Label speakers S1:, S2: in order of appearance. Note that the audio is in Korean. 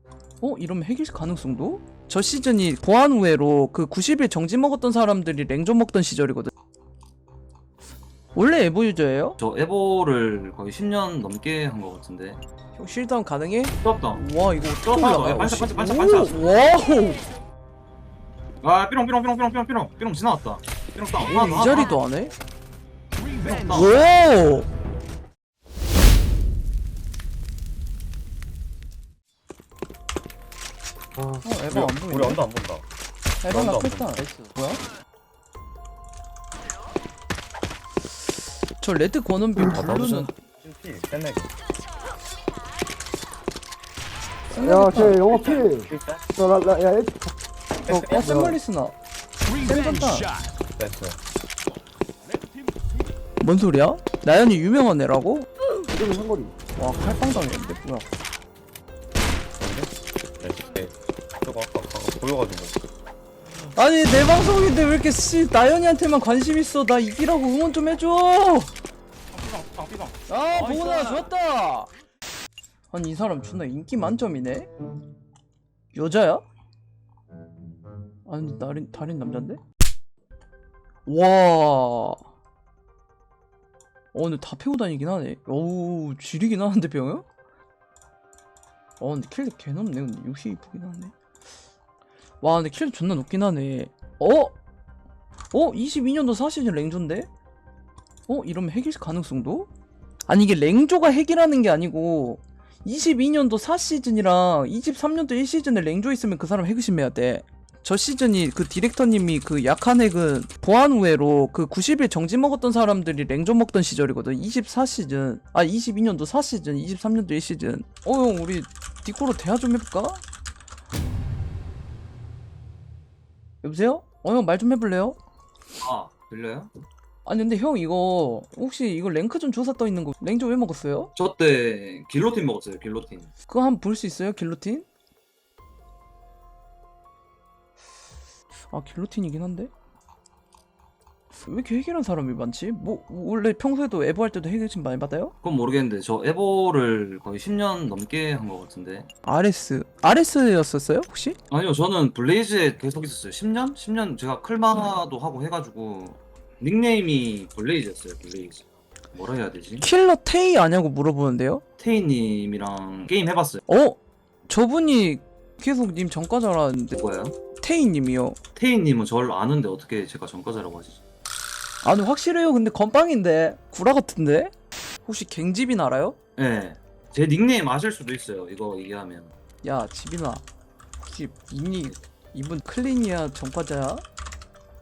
S1: 어? 이러면 해길 가능성도? 저 시즌이 보안 후에로 그 90일 정지 먹었던 사람들이 랭조 먹던 시절이거든 원래 에보 유저예요?
S2: 저 에보를 거의 10년 넘게 한 것 같은데
S1: 형 쉴다운 가능해?
S2: 떴다
S1: 와 이거 어떻게
S2: 떴다.
S1: 올라가요?
S2: 반짝, 반짝, 반짝,
S1: 오,
S2: 반짝.
S1: 와우
S2: 아 삐롱 삐롱 삐롱 삐롱 삐롱 삐롱 삐롱 지나갔다
S1: 이 자리도 안 해? 오! 어, 에바 안 보이네.
S3: 우리 언더 안 본다.
S1: 에바 나 나이스. 뭐야? 저 레드 권원비 블루는
S3: 피 샌내기.
S4: 야, 쟤 영어 필. 저, 라, 라, 야,
S1: 어, 샌멀리스나 샌전타
S3: 됐어.
S1: 뭔 소리야? 나연이 유명한 애라고?
S4: 이름이 상거리.
S1: 와 칼빵 당했는데 뭐야
S3: 네. 저거 아까 아까 보여가지고.
S1: 아니 내 방송인데 왜 이렇게 씨 나연이한테만 관심 있어 나 이기라고 응원 좀 해줘 아 보나 좋았다 아니 이 사람 존나 인기 만점이네 여자야? 아니 다른 다른 남잔데? 와. 어 근데 다 패고 다니긴 하네. 어우 지리긴 하는데 병요? 어 근데 킬개 높네. 근데 60 이쁘긴 하네. 와 근데 킬 존나 높긴 하네. 어? 어? 22년도 4시즌 랭조인데? 어? 이러면 핵일 가능성도? 아니 이게 랭조가 핵이라는 게 아니고 22년도 4시즌이랑 23년도 1시즌에 랭조 있으면 그 사람 핵의심해야 돼. 저 시즌이 그 디렉터님이 그 약한 핵은 보안 후에로 그 90일 정지 먹었던 사람들이 랭조 먹던 시절이거든. 24시즌. 아 22년도 4시즌, 23년도 1시즌. 어 형 우리 디코로 대화 좀 해볼까? 여보세요? 어 형 말 좀 해볼래요?
S2: 아 들려요?
S1: 아니 근데 형 이거 혹시 이거 랭크 좀 조사 떠 있는 거 랭조 왜 먹었어요?
S2: 저 때 길로틴 먹었어요 길로틴
S1: 그거 한번 볼 수 있어요? 길로틴? 아 길로틴이긴 한데? 왜 이렇게 해결한 사람이 많지? 뭐 원래 평소에도 에버 할 때도 해결진 많이 받아요?
S2: 그건 모르겠는데 저 에보를 거의 10년 넘게 한 것 같은데
S1: RS RS였었어요 혹시?
S2: 아니요 저는 블레이즈에 계속 있었어요 10년? 10년 제가 클마도 하고 해가지고 닉네임이 블레이즈였어요 블레이즈 뭐라 해야 되지?
S1: 킬러 테이 아냐고 물어보는데요?
S2: 테이님이랑 게임 해봤어요
S1: 어? 저분이 계속 님 전과자라는데
S2: 누구예요?
S1: 테이님이요
S2: 테이님은 저를 아는데 어떻게 제가 전과자라고 하시죠?
S1: 아니 확실해요 근데 건빵인데 구라 같은데? 혹시 갱집인 알아요?
S2: 네. 제 닉네임 아실 수도 있어요 이거 얘기하면
S1: 야 지빈아 혹시 이니 이분 클린이야 전과자야?